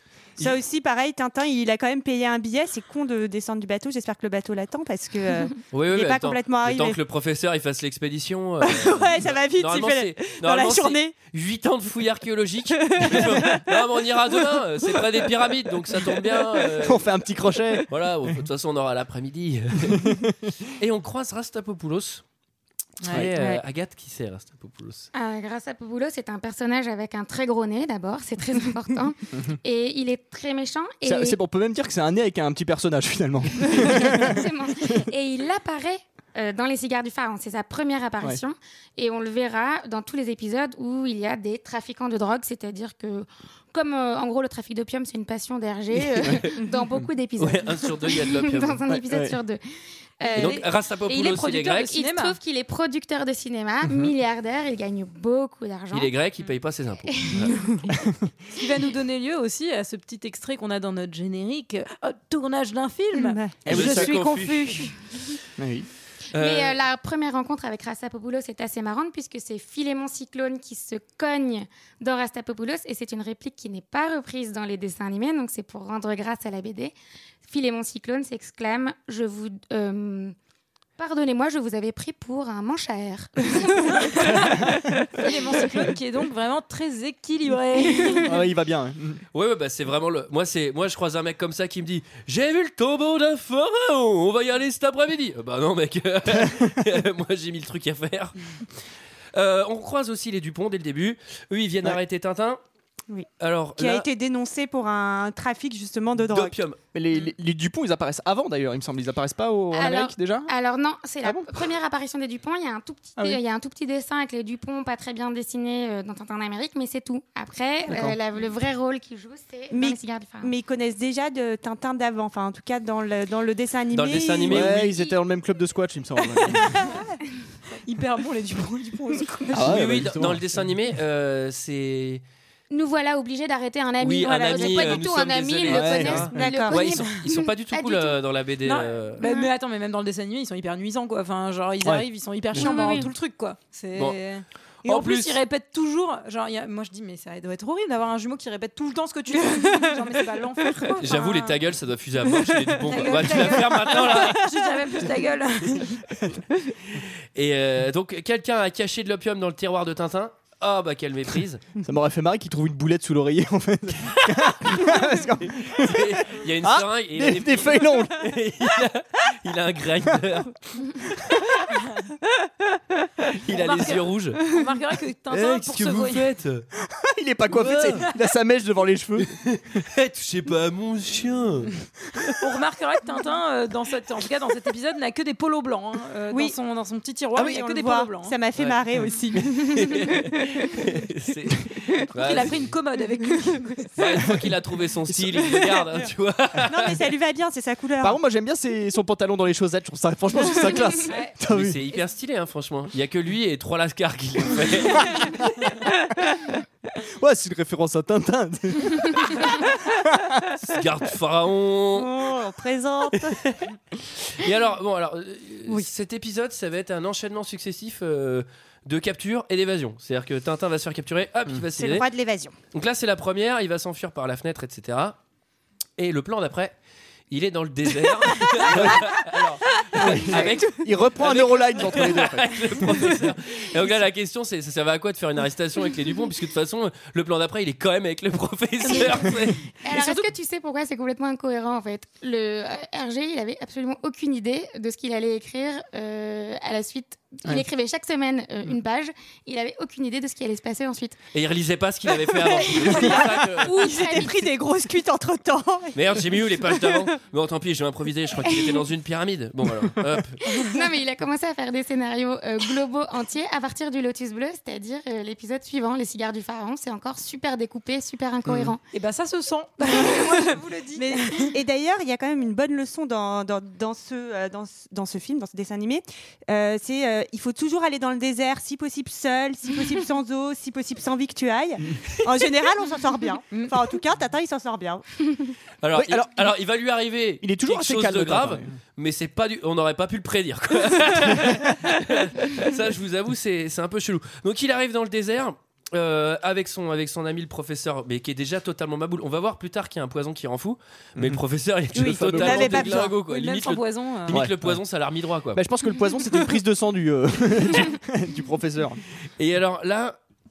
Il- Ça aussi, pareil, Tintin, il a quand même payé un billet. C'est con de descendre du bateau. J'espère que le bateau l'attend parce que euh, Oui, oui, il mais n'est pas attends, complètement le temps arrivé. que le professeur il fasse l'expédition. euh, Ouais, ça va vite. Il normalement, fait c'est- dans la normalement, c'est journée. 8 ans de fouilles archéologiques. non, mais on ira demain. euh, C'est près des pyramides, donc ça tombe bien. euh, On fait un petit crochet. Voilà, de toute façon, on aura l'après-midi. et on croise Rastapopoulos. Et, euh, Ouais. Agathe, qui c'est Rastapopoulos Euh, grâce à Populo, c'est un personnage avec un très gros nez d'abord, c'est très important. et il est très méchant. Et, C'est- c'est- on peut même dire que c'est un nez avec un petit personnage, finalement. Exactement. et il apparaît. euh, dans les cigares du pharaon, c'est sa première apparition et on le verra dans tous les épisodes où il y a des trafiquants de drogue, c'est-à-dire que comme euh, en gros le trafic d'opium c'est une passion d'Hergé euh, dans beaucoup d'épisodes, Ouais, un sur deux, il y a de l'opium. dans un Ouais, épisode ouais. sur deux. Et Euh, donc, Rastapopoulos, Et il est il est producteur grec. de Il se cinéma. trouve qu'il est producteur de cinéma, milliardaire, il gagne beaucoup d'argent. Mhm. Il est grec, il paye pas ses impôts. Ce qui va nous donner lieu aussi à ce petit extrait qu'on a dans notre générique euh, tournage d'un film. Mm. Eh ben, Je ça suis confus. confus. Oui. Mais Euh, euh, la première rencontre avec Rastapopoulos est assez marrante puisque c'est Philémon Cyclone qui se cogne dans Rastapopoulos et c'est une réplique qui n'est pas reprise dans les dessins animés, donc c'est pour rendre grâce à la BD. Philémon Cyclone s'exclame Je vous. euh, Pardonnez-moi, je vous avais pris pour un manche à air. Philémon Cyclone qui est donc vraiment très équilibré. Ah ouais, il va bien. hein. Ouais, ouais, bah c'est vraiment le. Moi, c'est moi, je croise un mec comme ça qui me dit J'ai vu le tombeau d'un pharaon, on va y aller cet après-midi. Euh, Bah non, mec, moi j'ai mis le truc à faire. Euh, on croise aussi les Dupont dès le début. Eux, ils viennent Ouais. arrêter Tintin. Oui. Alors, Qui a là- été dénoncé pour un trafic justement de drogue. D'opium. Mais les, les- les Dupont, ils apparaissent avant d'ailleurs, il me semble. Ils apparaissent pas au, en Amérique déjà Alors non, c'est la première apparition des Dupont. Il y a un tout petit, Ah oui. il y a un tout petit dessin avec les Dupont pas très bien dessiné euh, dans Tintin en Amérique, mais c'est tout. Après, D'accord. euh, la- le vrai rôle qu'ils jouent, c'est dans Mais- les cigares du pharaon. Mais ils connaissent déjà de Tintin d'avant, enfin en tout cas dans le, dans le dessin animé. Ouais, ils étaient dans le même club de squash, il me semble. Hyper bon les Dupont, Dupont au secours. Ah oui, ouais, bah, oui, dans- justement. dans le dessin animé, euh, c'est. Nous voilà obligés d'arrêter un ami. Oui, Voilà, un vous ami. êtes pas euh, du nous tout sommes un ami, désolés, ils le etc. connaissent, ils le Ah, Ouais, connaissent ils, sont, ils sont pas du tout cool euh, dans la BD. Non, euh. bah, mais attends, mais même dans le dessin animé, ils sont hyper nuisants quoi. Enfin, genre ils Ouais. arrivent, ils sont hyper Oui. chiants Oui, pendant oui. tout le truc quoi. C'est Bon. Et En en, plus, plus- ils répètent toujours. Genre, il y a- moi je dis, mais ça doit être horrible d'avoir un jumeau qui répète tout le temps ce que tu dis. genre, mais c'est pas l'enfer. quoi. Enfin, J'avoue, les ta gueule, ça doit fuser à mort chez les Dupont. Ta quoi. gueule, Bah, tu ta vas gueule. faire maintenant là. Je dirais même plus ta gueule. Et euh, donc, quelqu'un a caché de l'opium dans le tiroir de Tintin. Ah bah quelle méprise. Ça m'aurait fait marrer qu'ils trouvent une boulette sous l'oreiller en fait. Il y a une Ah, seringue et il a des, des feuilles longues. Il a un grinder. Il a les yeux rouges. On remarquera que Tintin, Eh, pour qu'est-ce se que vous goyer- faites il est pas coiffé, Ouais. tu sais, il a sa mèche devant les cheveux. Eh, touchez pas à mon chien. on remarquera que Tintin, euh, dans cette, en tout cas dans cet épisode, n'a que des polos blancs. hein. Euh, Oui. dans, son, dans son petit tiroir, Ah oui, il n'y on a que le des voit. polos blancs. hein. Ça m'a fait Ouais. marrer aussi. C'est- Il a Ouais, pris une commode avec lui. ouais, une fois qu'il a trouvé son style, il regarde, hein, tu vois. non mais ça lui va bien, c'est sa Ah. couleur. Par contre, moi j'aime bien ses- son pantalon dans les chaussettes, je trouve ça, franchement, je trouve ça classe. Ouais. T'as Mais vu c'est hyper stylé, hein, franchement. Il y a que lui et trois lascars qui l'ont fait. Ouais, c'est une référence à Tintin. Garde pharaon. Oh, on présente. Et alors, bon, alors, euh, Oui. cet épisode, ça va être un enchaînement successif euh, de capture et d'évasion. C'est-à-dire que Tintin va se faire capturer, hop, Mm. il va C'est le s'évader. droit de l'évasion. Donc là, c'est la première, il va s'enfuir par la fenêtre, etc. Et le plan d'après, il est dans le désert. Alors, avec Il reprend un Euroline entre les deux. en fait. le professeur. Et donc là, la question, c'est ça servait à quoi de faire une arrestation avec les Dupont Puisque de toute façon, le plan d'après, il est quand même avec le professeur. Alors, est-ce que tu sais pourquoi c'est complètement incohérent en fait Le euh, RG, il avait absolument aucune idée de ce qu'il allait écrire euh, à la suite. Il Ouais. écrivait chaque semaine euh, une page. Il avait aucune idée de ce qui allait se passer ensuite. Et il relisait pas ce qu'il avait fait avant. C'est pour ça que- Ouh, ils étaient pris des grosses cuites entre temps. Merde, j'ai mis où les pages d'avant Bon, tant pis, je vais improviser. Je crois qu'il était dans une pyramide. Bon, alors, hop. non, mais il a commencé à faire des scénarios euh, globaux entiers à partir du Lotus Bleu, c'est-à-dire euh, l'épisode suivant, Les cigares du pharaon. C'est encore super découpé, super incohérent. Mm. Et ben ça se sent. vous le dis. Mais- et d'ailleurs, il y a quand même une bonne leçon dans, dans, dans ce, euh, dans, ce- dans ce film, dans ce dessin animé. Euh, c'est euh, il faut toujours aller dans le désert, si possible seul, si possible sans eau, si possible sans vie que tu ailles. En général, on s'en sort bien. Enfin, en tout cas, Tata, il s'en sort bien. Alors, Oui, il, alors, alors- il va lui arriver Il est toujours quelque assez chose calme, de le grave, Tintin, mais c'est pas du, on n'aurait pas pu le prédire. quoi. Ça, je vous avoue, c'est c'est un peu chelou. Donc, il arrive dans le désert. euh, avec son avec son ami le professeur mais qui est déjà totalement maboule on va voir plus tard qu'il y a un poison qui rend fou mais le professeur il est Mhm. Oui, déjà il totalement l'avait pas besoin. déglingo quoi Oui, même limite, sans le, poison. euh, limite Ouais. le poison ça l'a remis droit quoi Bah, je pense que le poison, c'était une prise de sang du, euh, du- du professeur. Et alors là,